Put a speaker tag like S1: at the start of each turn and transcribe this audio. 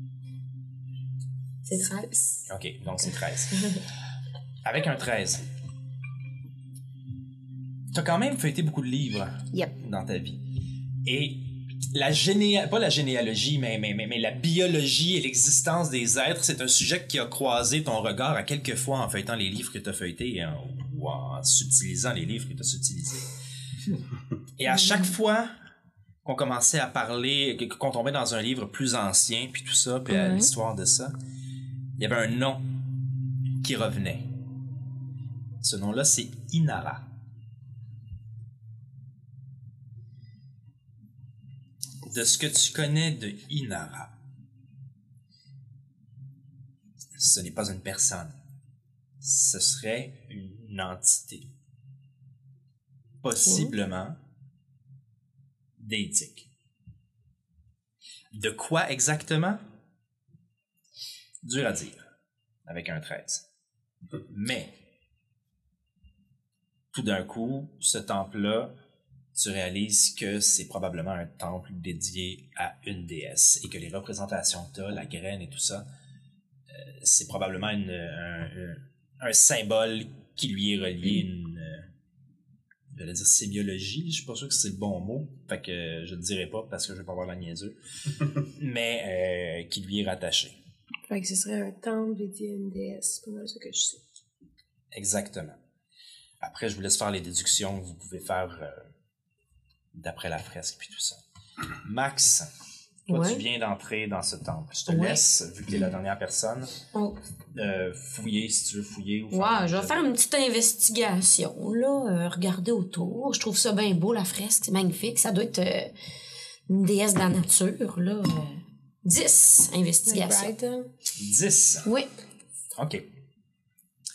S1: C'est 13.
S2: Ok, donc c'est 13. Avec un 13. T'as quand même feuilleté beaucoup de livres dans ta vie. Et la géné... pas la généalogie, mais, mais, mais, mais la biologie et l'existence des êtres, c'est un sujet qui a croisé ton regard à quelques hein, fois en feuilletant les livres que t'as feuilletés et en- ou en subtilisant les livres que t'as subtilisés. Et à chaque fois qu'on commençait à parler, que- qu'on tombait dans un livre plus ancien, puis tout ça, puis à
S1: Ouais.
S2: l'histoire de ça, il y avait un nom qui revenait. Ce nom-là, c'est Inara. De ce que tu connais de Inara, ce n'est pas une personne. Ce serait une entité. Possiblement d'éthique. De quoi exactement? Dur à dire avec un 13. Mais, tout d'un coup, ce temple-là, tu réalises que c'est probablement un temple dédié à une déesse et que les représentations que t'as, la graine et tout ça, euh, c'est probablement une- un, un- un symbole qui lui est relié une, euh, je vais dire sémiologie, je suis pas sûr que c'est le bon mot, fait que euh, je le dirai pas parce que je vais pas avoir la niaiseuse, mais euh, qui lui est rattaché.
S3: Fait que ce serait un temple dédié à une déesse. C'est pas mal ça que je sais.
S2: Exactement. Après, je vous laisse faire les déductions que vous pouvez faire euh, d'après la fresque puis tout ça. Max, toi,
S1: Ouais.
S2: tu viens d'entrer dans ce temple. Je te
S1: Ouais.
S2: laisse, vu que tu es la dernière personne,
S1: Oh.
S2: euh, fouiller si tu veux fouiller. ou
S1: Ouais, je vais faire
S2: un
S1: une petite investigation, là, euh, regarder autour. Je trouve ça bien beau, la fresque, c'est magnifique. Ça doit être euh, une déesse de la nature, là. euh. 10 investigations.
S3: Right, hein?
S2: 10.
S1: Oui,
S2: OK.